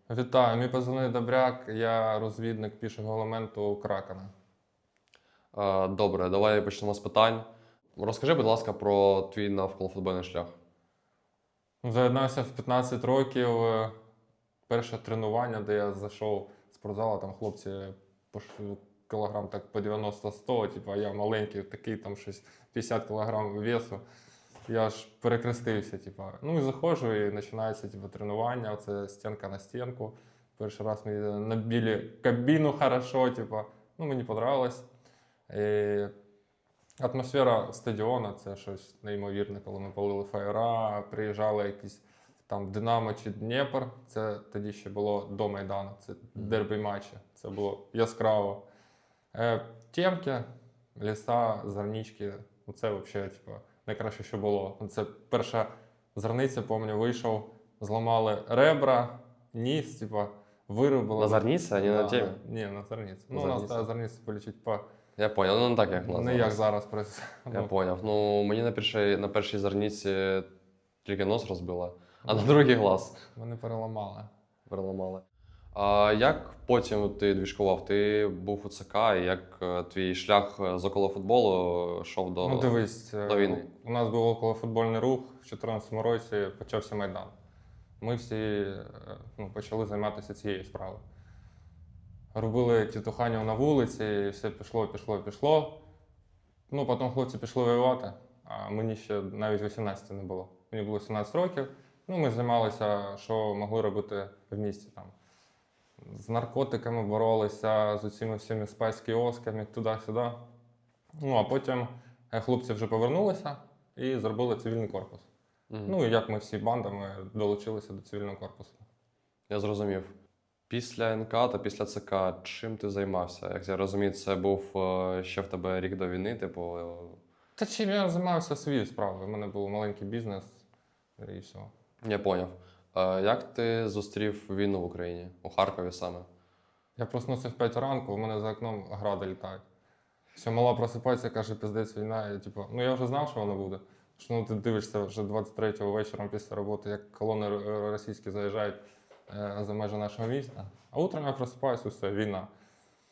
Вітаю, мій позивний Добряк, я розвідник пішого елементу Кракена. Добре, давай почнемо з питань. Розкажи, будь ласка, про твій навколофутбольний шлях. Заєднався в 15 років. е, Перше тренування, де я зайшов в спортзал, там хлопці кілограм так по 90-100, типу, я маленький, такий там щось 50 кілограм весу. Я ж перекрестився, типу. Ну і заходжу, і починається типу, тренування, це стінка на стінку. Перший раз мені набили кабіну хорошо, типу. Ну, мені понравилось. І атмосфера стадіону це щось неймовірне, коли ми палили фаєра, приїжджали якісь там Динамо чи Дніпр. Це тоді ще було до Майдану, це дербі матчі. Це було яскраво. Е, Темки, ліса, зернички. Ну, Це взагалі типу, найкраще, що було. Ну, Це перша зерниця, пам'ятаю, вийшов, зламали ребра, ніс, типу, виробили. На Зарніці, а не на Да. Ні, на зерниці. Ну, у нас та зерниці полічить по Я поняв, ну не так, як в нас. не як зараз. працює. Я поняв. Ну, мені на першій, на першій зарніці тільки нос розбила, а на другий глаз Вони переламали. переламали. А як потім ти двіжкував? Ти був у ЦК, і як е, твій шлях з около футболу йшов до. Ну, дивись, е, до війни. у нас був околофутбольний рух в 2014 році, почався Майдан. Ми всі е, ну, почали займатися цією справою. Робили тітухання на вулиці, і все пішло, пішло, пішло. Ну, потім хлопці пішли воювати, а мені ще навіть 18 не було. Мені було 17 років. Ну, ми займалися, що могли робити в місті там. З наркотиками боролися, з усіми всіми спайс-кіосками, туди-сюди. Ну, а потім е, хлопці вже повернулися і зробили цивільний корпус. Мгм. Ну і як ми всі бандами долучилися до цивільного корпусу. Я зрозумів. Після НК та після ЦК чим ти займався? Як я розумію, це був е, ще в тебе рік до війни, типу. е, Та чим я займався своєю справою? У мене був маленький бізнес і все. Я поняв. Як ти зустрів війну в Україні? У Харкові саме? Я проснувся в 5 ранку, у мене за окном гради літають. Все, мала просипається, каже, пиздець війна. І, типу, ну я вже знав, що вона буде. Що ну, ти дивишся вже 23-го вечором після роботи, як колони російські заїжджають е, за межі нашого міста. А утром я просипаюся, все, війна.